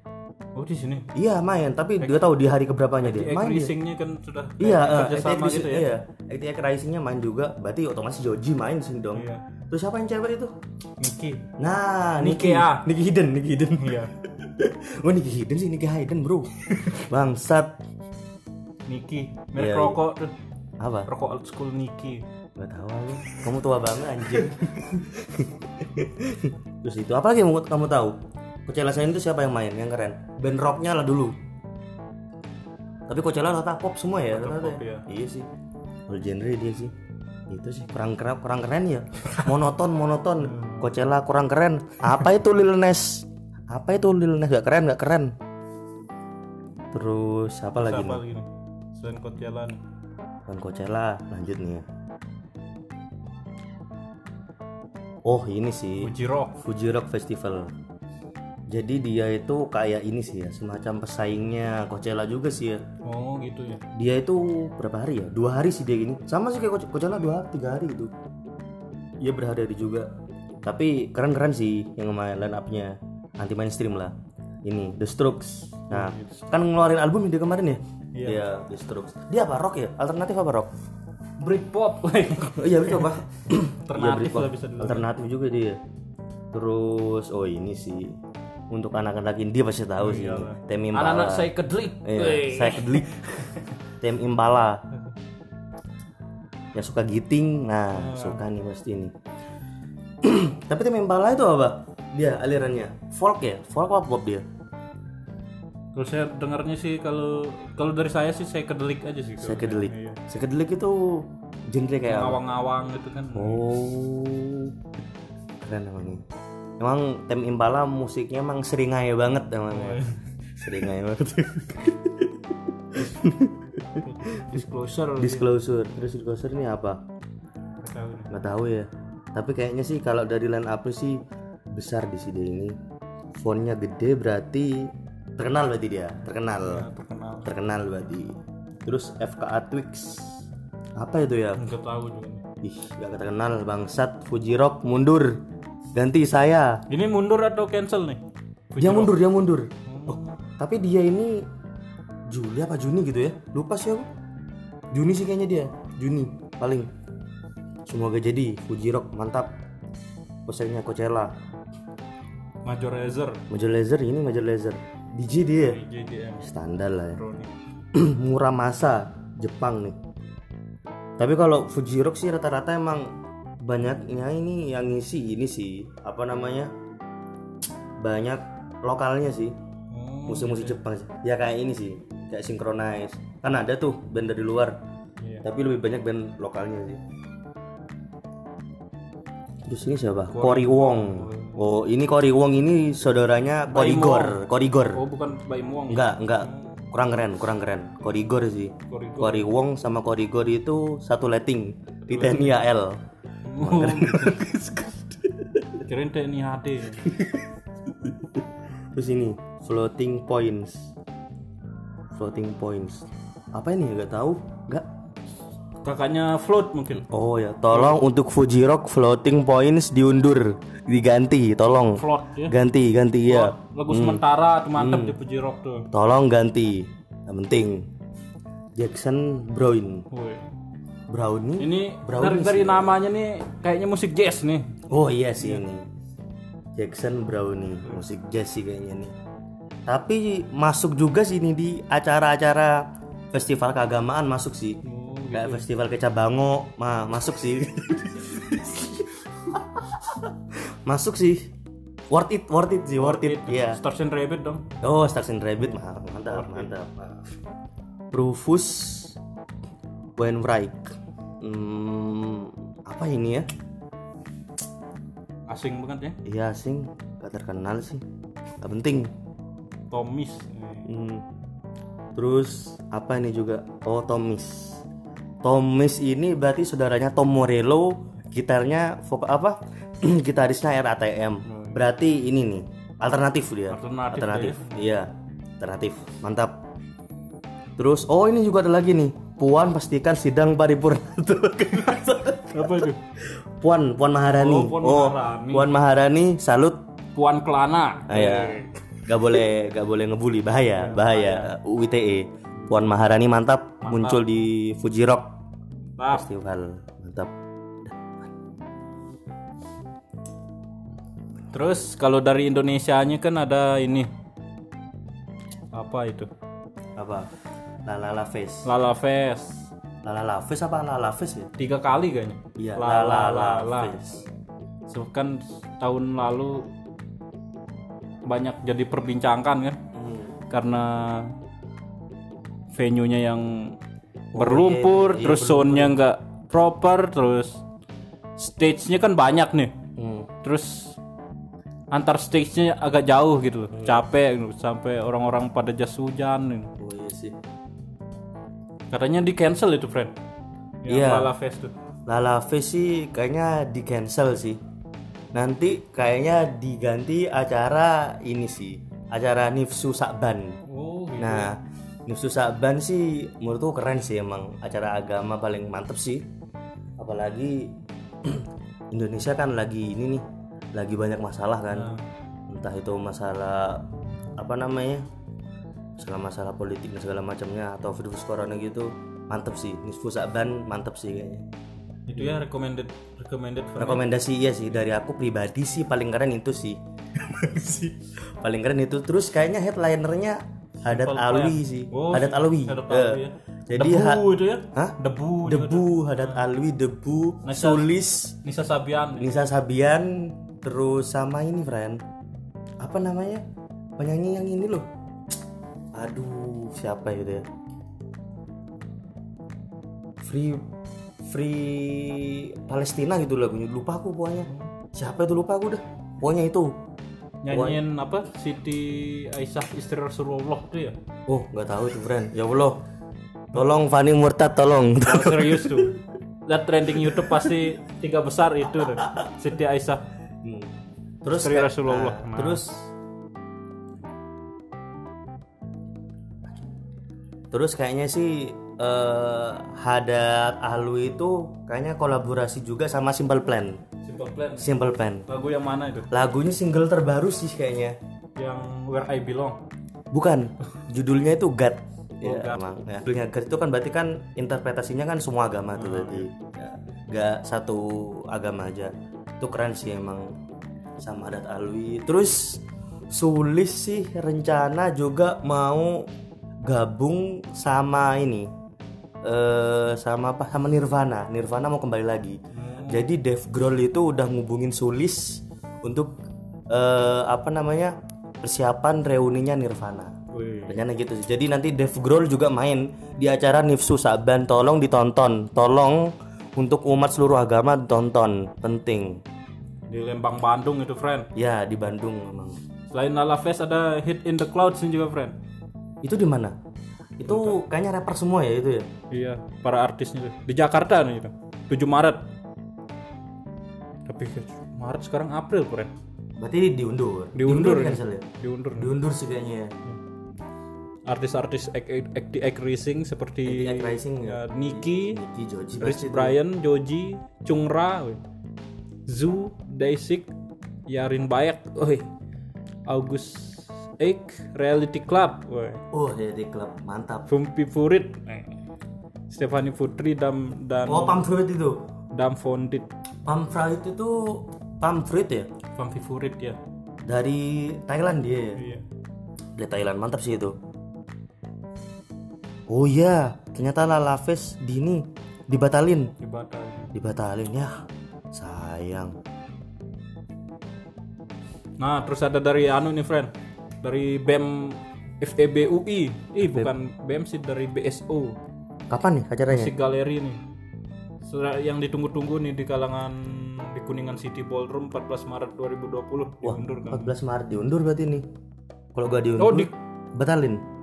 Oh di sini. Iya main, tapi dia tahu di hari keberapanya dia. Main dia. Racingnya kan sudah Iya, eh, kerjasama Active gitu ya. Iya, Active Rising-nya main juga. Berarti otomatis Joji main di sini dong. Iya. Terus siapa yang cewek itu? Niki. Nah, Nikki Niki. A. Niki Hidden, Niki Hidden. Iya. Oh, Niki Hidden sih, Niki Hidden, Bro. Bangsat. Niki. Merek Iya, iya. rokok tuh. Apa? Rokok old school Niki. Gak tahu aku. Kamu tua banget anjing. Terus itu apa lagi yang mau- kamu tahu? Coachella selain itu siapa yang main? Yang keren. Band rocknya lah dulu. Tapi Coachella rata pop semua ya. rata-rata pop ya. Iya sih. All genre dia sih. Itu sih kurang keren, kurang keren ya. Monoton, monoton. Coachella kurang keren. Apa itu Lil Nas? Apa itu Lil Nas? Gak keren, gak keren. Terus apa lagi? Siapa nih? lagi nih? Selain Coachella nih. Bukan Coachella, lanjut nih ya. Oh ini sih Fuji Rock. Fuji Rock Festival. Jadi dia itu kayak ini sih ya, semacam pesaingnya Coachella juga sih ya. Oh gitu ya. Dia itu berapa hari ya? Dua hari sih dia gini. Sama sih kayak Coach- Coachella dua hari, tiga hari gitu. Dia berhari hari juga. Tapi keren-keren sih yang main line up-nya. Anti mainstream lah. Ini The Strokes. Nah, kan ngeluarin album dia kemarin ya? Iya, The Strokes. Dia apa rock ya? Alternatif apa rock? Britpop. Oh, iya betul pak Alternatif Iya, Britpop. lah bisa dulu. alternatif juga dia terus oh ini sih untuk anak-anak India pasti tahu sih ini. Tem Oh Impala iya Anak-anak psychedelic. Iya, psychedelic. Tem Impala yang suka giting nah Hmm. suka nih pasti ini tapi Tem Impala itu apa dia alirannya folk ya folk apa pop dia Iya, Terus saya dengarnya sih kalau kalau dari saya sih psychedelic aja sih. kalau psychedelic saya. Iya. psychedelic itu genre kayak apa? Awang-awang gitu kan. Oh, keren emang ini. Emang Tem Impala musiknya emang seringai banget emang. ya. seringai banget. Disclosure. disclosure, terus disclosure ini apa? Nggak tahu nih. Nggak tahu ya. Tapi kayaknya sih kalau dari line up sih besar di sini ini. Fontnya gede berarti terkenal berarti dia, terkenal. Nggak terkenal. Terkenal berarti. Terus FKA Twix. Apa itu ya? Nggak tahu juga. nih. Ih, gak terkenal bangsat Fuji Rock mundur. Ganti saya. Ini mundur atau cancel nih? dia mundur dia mundur oh, tapi dia ini Juli apa Juni gitu ya lupa sih aku Juni sih kayaknya dia Juni paling semoga jadi Fuji Rock mantap pesaingnya Coachella Major Lazer. Major Lazer ini Major Lazer DJ dia JDM. standar lah ya Brownie. murah masa Jepang nih tapi kalau Fuji Rock sih rata-rata emang banyaknya ini yang ngisi ini sih apa namanya banyak lokalnya sih Oh, musik-musik Jepang sih. ya kayak ini sih kayak synchronize kan ada tuh band dari luar Iya. tapi lebih banyak band lokalnya sih terus ini siapa Cory Wong oh ini Cory Wong ini saudaranya Korigor Korigor oh bukan Baim Wong. enggak enggak kurang keren kurang keren Korigor sih Korigor. Kori Wong sama Korigor itu satu letting di TNI AL Oh. Kirain TNI HD. terus ini floating points floating points apa ini nggak tahu nggak Kakaknya float mungkin. oh ya tolong untuk Fuji Rock floating points diundur diganti tolong Float ya. ganti ganti ya Lagu sementara tuh Hmm. mantep di Puji Rock tuh. tolong ganti yang penting Jackson Brown Woi. Brownie Ini dari, Brownies dari namanya nih kayaknya musik jazz nih. Oh iya sih ini Jackson Brownie musik jazz sih kayaknya nih. Tapi masuk juga sih ini di acara-acara festival keagamaan masuk sih. Kayak festival kecap bango, mah masuk sih. masuk sih. Worth it, worth it sih, worth it. Iya. Gitu. Stars and Rabbit dong. Oh, Stars and Rabbit mah mantap, mantap. Rufus Wainwright. Hmm, apa ini ya? Asing banget ya. Iya sing, gak terkenal sih. Gak penting. Tomis. Hmm. Terus apa ini juga? Oh Tomis. Tomis ini berarti saudaranya Tom Morello, gitarnya vokal apa? Gitarisnya RATM. Berarti ini nih alternatif dia. Alternatif ya? Iya, alternatif. Mantap. Terus oh ini juga ada lagi nih. Puan pastikan sidang paripurna Apa itu? Puan Puan Maharani. Oh, Puan Maharani. Puan Maharani salut. Puan Kelana. Ah, ya. Gak boleh gak boleh ngebully bahaya Iya, bahaya UITE. E. Puan Maharani mantap, muncul di Fuji Rock Nah, Festival mantap. terus kalau dari Indonesianya kan ada ini. Apa itu? Apa? Lalala Face. Lala Fest. Lalala Face apa Lala Face ya? Tiga kali kayaknya. Iya, Lala Lalala Lala. Face. So, kan tahun lalu banyak jadi perbincangan kan karena venue-nya yang iya, berlumpur, terus sound-nya nggak proper, terus stage-nya kan banyak nih, Hmm. terus antar stage-nya agak jauh gitu, loh. capek gitu, sampai orang-orang pada jas hujan. gitu. Oh iya sih. Katanya di cancel itu, friend. Iya. Yang Lala Fest tuh. Lala Face sih kayaknya di cancel sih. Nanti kayaknya diganti acara ini sih. Acara Nifsu Sakban. Oh, gitu. Nah, Nusu Saban sih menurutku keren sih emang acara agama paling mantep sih. Apalagi Indonesia kan lagi ini nih, lagi banyak masalah kan. Entah itu masalah apa namanya? Masalah-masalah politik dan segala macamnya atau virus corona gitu. Mantep sih, Nusu Saban mantep sih kayaknya. itu ya recommended recommended friend. Rekomendasi iya sih dari aku pribadi sih paling keren itu sih. Sih. paling keren itu terus kayaknya headlinernya Hadat Alwi sih. Oh, Hadat si- Alwi. Hadat Eh, Alwi ya. Jadi debu ha- itu ya? Hah? Debu. Debu Hadat Alwi, Debu, Nisa- Sulis, Nisa Sabian. Nisa Sabian, terus sama ini, Fren. Apa namanya? Penyanyi yang ini loh. Aduh, siapa itu ya? Free Free Palestina gitu lagunya. Lupa aku pokoknya. Siapa itu lupa aku dah. Pokoknya itu. Nyanyiin apa? Siti Aisyah istri Rasulullah tuh ya. Oh, nggak tahu tuh, Fren. Ya Allah. Tolong Fani Murtad tolong. Serius tuh. Lihat trending YouTube pasti tiga besar itu tuh. Siti Aisyah Hmm. Terus istri kayak- Rasulullah. Nah, Nah, terus terus kayaknya sih eh, Hadat Alwi itu kayaknya kolaborasi juga sama Simple Plan. Simple Plan. Simple Plan. Lagu yang mana itu? Lagunya single terbaru sih kayaknya. Yang Where I Belong. Bukan, judulnya itu God. Ya, Oh, God. emang. Ya, Judulnya God itu kan berarti kan interpretasinya kan semua agama tuh berarti. Ya, Nggak satu agama aja. Itu keren sih emang sama Adat Alwi. Terus Sulis sih rencana juga mau gabung sama ini eh sama apa sama Nirvana. Nirvana mau kembali lagi. Jadi Dave Grohl itu udah ngubungin Sulis untuk eh, apa namanya persiapan reuninya Nirvana. Wih. Rencana gitu sih. Jadi nanti Dave Grohl juga main di acara Nifsu Saban. Tolong ditonton. Tolong untuk umat seluruh agama tonton. Penting. Di Lembang Bandung itu, friend. Ya di Bandung memang. Selain Lala Fest ada Hit in the Clouds ini juga, friend. Itu di mana? itu kayaknya rapper semua ya itu ya Iya, para artisnya tuh. Di Jakarta nih itu. 7 Maret. Tapi ke- Maret sekarang April, Pren. berarti diundur Diundur ya. cancel ya Diundur. nih. diundur sih kayaknya ya. Artis-artis di Egg Racing seperti Act Rising ya ya, Nicky, Nicky Joji Rich Brian, Joji, Chungra, weh. Zu, Daisik, Yarin Bayak, weh. August Egg, Reality Club, weh. oh ya di klub mantap Fumpi Furit, eh. Stefani Putri dan dan oh Pam Fruit itu dan Fondit. Pam Fruit itu Pam Fruit ya Fumpi Furit ya. dari Thailand dia ya Iya. dari Thailand mantap sih itu oh iya ternyata Lala Face Dini dibatalin Di Batam. dibatalin ya sayang Nah, terus ada dari anu nih, friend. Dari E BEM FEB UI. Ih, bukan BEM sih dari BSO. kapan nih acaranya Si galeri nih. Sudah- Yang ditunggu-tunggu nih di kalangan di Kuningan City Ballroom 14 Maret 2020 diundur kan. 14 Maret diundur berarti nih kalau gak diundur Oh, di- batalin